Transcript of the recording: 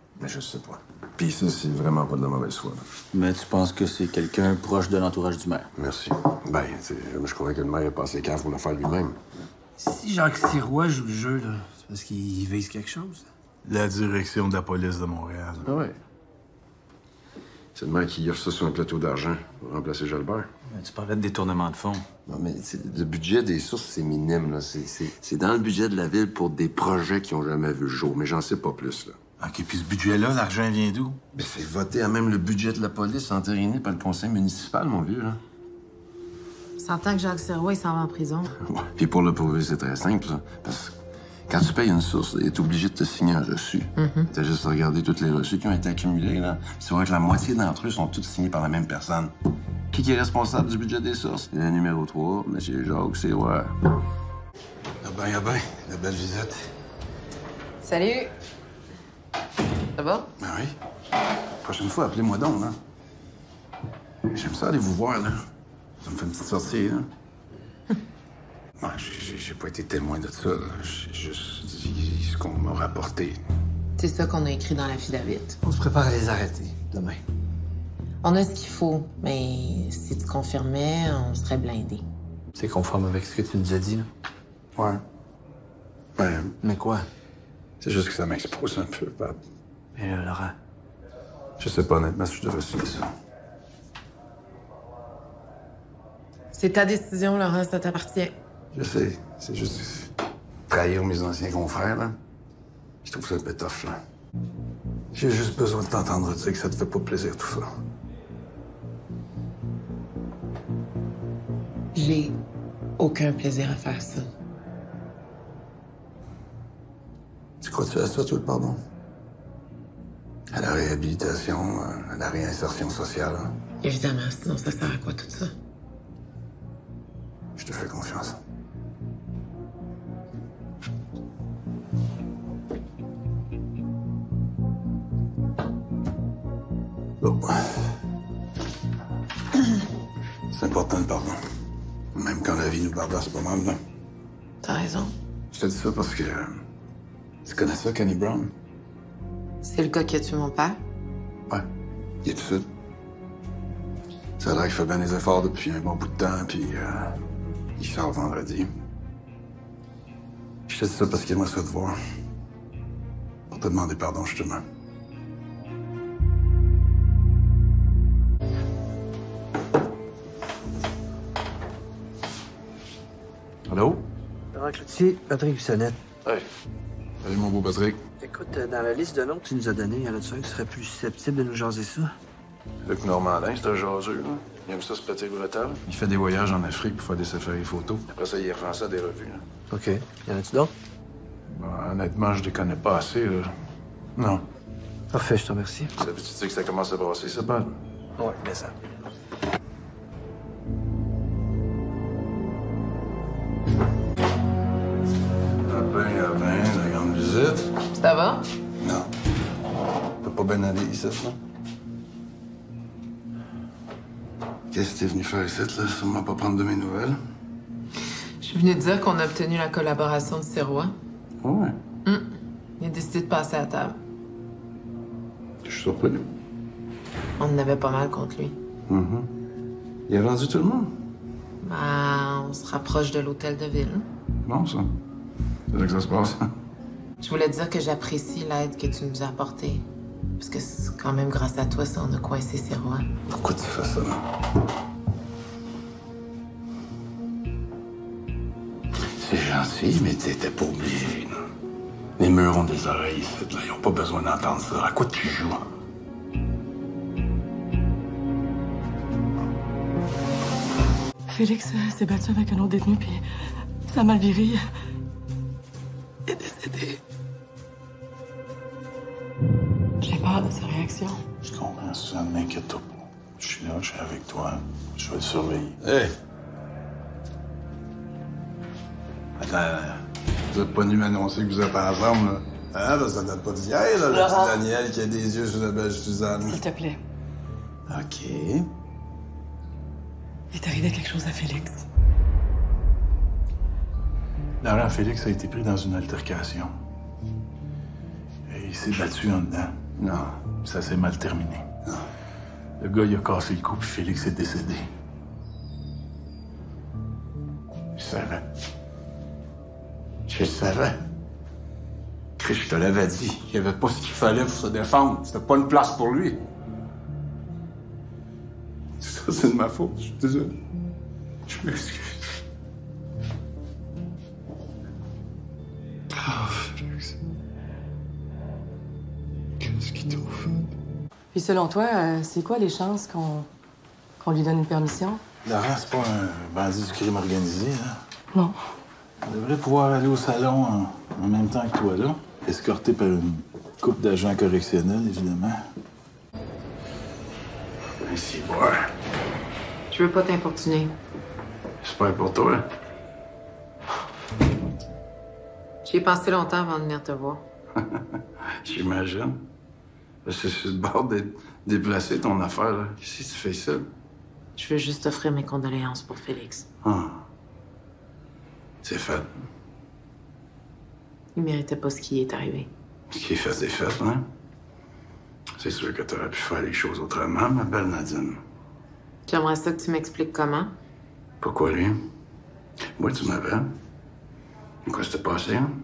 Mais je sais pas. Puis ça, c'est vraiment pas de la mauvaise foi, là. Mais tu penses que c'est quelqu'un proche de l'entourage du maire? Merci. Ben, tu sais, moi, je croyais que le maire est passé cave pour le faire lui-même. Si Jacques Sirois joue le jeu, là, c'est parce qu'il vise quelque chose. La direction de la police de Montréal. Ah ouais. C'est le maire qui a ça sur un plateau d'argent pour remplacer Jalbert. Mais tu parlais de détournement de fonds. Non, mais le budget des sources, c'est minime, là. C'est- C'est c'est dans le budget de la ville pour des projets qui ont jamais vu le jour, mais j'en sais pas plus, là. OK, puis ce budget-là, l'argent vient d'où? Mais c'est voté à même le budget de la police entériné par le conseil municipal, mon vieux, là. S'entend que Jacques Serrois, il s'en va en prison. Ouais. Puis pour le prouver, c'est très simple, ça. Parce que quand tu payes une source, il est obligé de te signer un reçu. T'as juste à regarder toutes les reçus qui ont été accumulés, là. Tu vois que la moitié d'entre eux sont tous signés par la même personne. Qui, qui est responsable du budget des sources? Le numéro 3, M. Jacques, ouais. Ah ben, ah ben, la belle visite. Salut! Ça va? Ben oui. Prochaine fois, appelez-moi donc, hein. J'aime ça aller vous voir, là. Ça me fait une petite sortie, là. Ouais, j'ai- pas été témoin de ça, là. J'ai juste dit ce qu'on m'a rapporté. C'est ça qu'on a écrit dans l'affidavit. On se prépare à les arrêter demain. On a ce qu'il faut, mais si tu confirmais, on serait blindés. C'est conforme avec ce que tu nous as dit, là. Ouais. Ouais, Mais quoi? c'est juste que ça m'expose un peu, Pat. Je sais pas honnêtement si je devrais signer ça. C'est ta décision, Laurent, ça t'appartient. Je sais, c'est juste trahir mes anciens confrères, là. Je trouve ça un peu tough, là. J'ai juste besoin de t'entendre dire que ça te fait pas plaisir, tout ça. J'ai aucun plaisir à faire ça. Tu crois-tu à ça, toi, le pardon? Réhabilitation, euh, à la réinsertion sociale? Évidemment, sinon ça sert à quoi tout ça? Je te fais confiance. Bon. C'est important le pardon. Même quand la vie nous c'est pas mal, là. T'as raison. Je te dis ça parce que... Tu connais ça, Kenny Brown? C'est le gars qui a tué mon père? Ouais. Il est tout seul. Ça a l'air qu'il fait bien des efforts depuis un bon bout de temps, puis euh, il sort vendredi. Je te dis ça parce qu'il aimerait ça te voir. Pour te demander pardon, justement. Allô? Laurent Cloutier, Patrick Bissonnette. Hey. Salut, mon beau Patrick. Écoute, euh, dans la liste de noms que tu nous as donnés, y en a-tu un qui serait plus susceptible de nous jaser ça? Luc Normandin, c'est un jaseux, là. Il aime ça se péter le bretelle. Il fait des voyages en Afrique pour faire des safaris photos. Après ça, il revend ça à des revues, là. OK. Y en a-tu d'autres? Bon, honnêtement, je les connais pas assez, là. Non. Parfait, je te remercie. Ça veut-tu dire que ça commence à brasser, ça, Pat? Ouais, mais ça. Ici, là. Qu'est-ce que t'es venu faire ici, là? Sûrement pas prendre de mes nouvelles. Je suis venue te dire qu'on a obtenu la collaboration de Serrois. Ouais. Il a décidé de passer à table. Je suis surpris. On en avait pas mal contre lui. Mhm. Il a vendu tout le monde? Ben, on se rapproche de l'hôtel de ville. Bon, ça. C'est là que ça se passe. Je voulais dire que j'apprécie l'aide que tu nous as apportée. Parce que c'est quand même grâce à toi ça on a coincé Serrois. Pourquoi tu fais ça? C'est gentil, mais t'étais pas obligé, là. Les murs ont des oreilles ici, là. Ils ont pas besoin d'entendre ça. À quoi tu joues? Félix euh, s'est battu avec un autre détenu, puis ça a mal viré. Il est décédé. J'ai peur de sa réaction. Je comprends ça, ne m'inquiète pas. Je suis là, je suis avec toi. Je vais le surveiller. Hey! Ça, vous êtes pas venu m'annoncer que vous êtes pas ensemble, là. Hein, parce que ça date pas d'hier, là, le Laurent. petit Daniel qui a des yeux sur la belle Suzanne. S'il te plaît. OK. Il est arrivé quelque chose à Félix? Laurent Félix a été pris dans une altercation. Et il s'est battu en dedans. Non. Ça s'est mal terminé. Le gars, il a cassé le cou, puis Félix est décédé. Je savais. Je savais. Chris, je te l'avais dit. Il avait pas ce qu'il fallait pour se défendre. C'était pas une place pour lui. Ça, c'est de ma faute. Je suis désolé. Je m'excuse. Qu'est-ce qui fait? Puis selon toi, euh, c'est quoi les chances qu'on qu'on lui donne une permission? Laurent, c'est pas un bandit du crime organisé, hein? Non. On devrait pouvoir aller au salon en, en même temps que toi, là. Escorté par une couple d'agents correctionnels, évidemment. Ici, boire. Je veux pas t'importuner. J'espère pour toi. J'y ai pensé longtemps avant de venir te voir. J'imagine. C'est sur le bord de déplacer ton affaire, là. Qu'est-ce que tu fais ça? Je veux juste offrir mes condoléances pour Félix. Ah. C'est fait. Il méritait pas ce qui est arrivé. Ce qui est fait, c'est fait, hein? C'est sûr que t'aurais pu faire les choses autrement, ma belle Nadine. J'aimerais ça que tu m'expliques comment. Pourquoi lui? Moi, tu m'avais. Quoi s'était passé, hein?